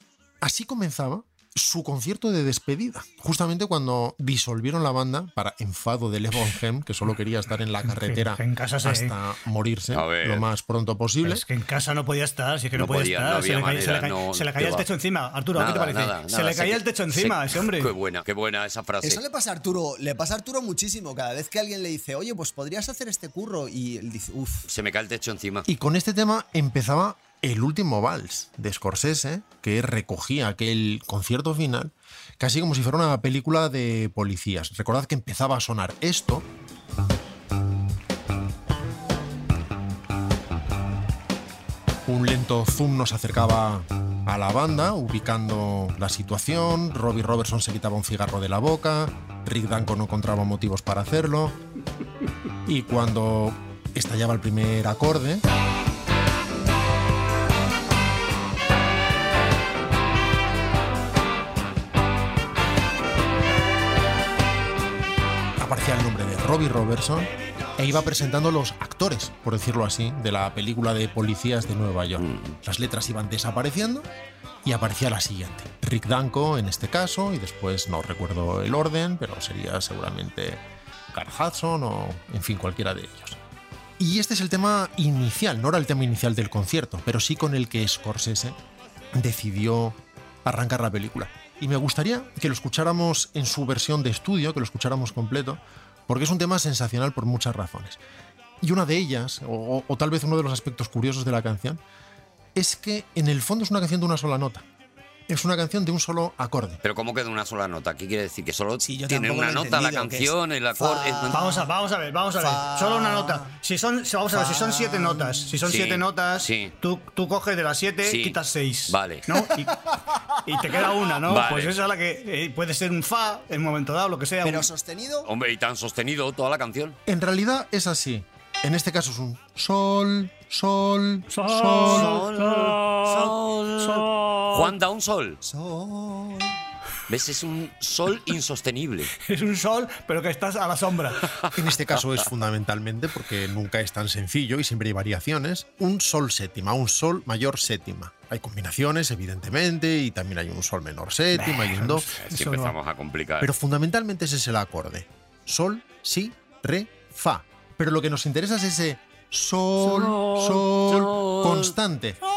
así comenzaba su concierto de despedida. Justamente cuando disolvieron la banda para enfado de Lev Bonheim, que solo quería estar en la carretera en casa se- hasta morirse A ver. lo más pronto posible. Es que en casa no podía estar, si es que no, No podía, podía, estar. no se, le había caía, se le manera, caía- no, se le te caía el va. techo encima. Arturo, ¿qué te Nada, parece? nada, se nada, le sé caía que- el techo sé- encima, ese hombre. Qué buena, qué buena esa frase. Eso le pasa a Arturo, le pasa a Arturo muchísimo. Cada vez que alguien le dice, oye, pues podrías hacer este curro, y él dice, uff, Se me cae el techo encima. Y con este tema empezaba el último vals de Scorsese, que recogía aquel concierto final, casi como si fuera una película de policías. Recordad que empezaba a sonar esto. Un lento zoom nos acercaba a la banda, ubicando la situación. Robbie Robertson se quitaba un cigarro de la boca. Rick Danko no encontraba motivos para hacerlo. Y cuando estallaba el primer acorde, aparecía el nombre de Robbie Robertson e iba presentando los actores, por decirlo así, de la película de policías de Nueva York. Las letras iban desapareciendo y aparecía la siguiente. Rick Danko en este caso, y después no recuerdo el orden, pero sería seguramente Carl Hudson o, en fin, cualquiera de ellos. Y este es el tema inicial, no era el tema inicial del concierto, pero sí con el que Scorsese decidió arrancar la película. Y me gustaría que lo escucháramos en su versión de estudio, que lo escucháramos completo, porque es un tema sensacional por muchas razones. Y una de ellas, o, o- o tal vez uno de los aspectos curiosos de la canción, es que en el fondo es una canción de una sola nota. Es una canción de un solo acorde. Pero ¿cómo queda una sola nota? ¿Qué quiere decir? Que solo Sí, yo tiene tampoco una lo he nota la entendido, que es canción, el acorde. fa- es- Vamos a, vamos a ver, vamos a ver. Fa- Solo una nota. Si son, si- vamos a ver, si son siete notas, si son Sí, siete notas, sí. tú, tú coges de las siete, Sí. quitas seis. Vale. ¿no? Y, y te queda una, ¿no? Vale. Pues esa es la que eh, puede ser un fa en un momento dado, lo que sea. pero un- sostenido. Hombre, y tan sostenido toda la canción. En realidad es así. En este caso es un sol, sol, sol. Sol, sol, Juan da un sol. Sol. ¿Ves? Es un sol insostenible. es un sol, pero que estás a la sombra. En este caso es fundamentalmente porque nunca es tan sencillo y siempre hay variaciones. Un sol séptima, un sol mayor séptima. Hay combinaciones, evidentemente, y también hay un sol menor séptima y un do. Es que Eso no. empezamos a complicar. Pero fundamentalmente ese es el acorde. Sol, si, re, fa. Pero lo que nos interesa es ese sol, sol, sol. constante.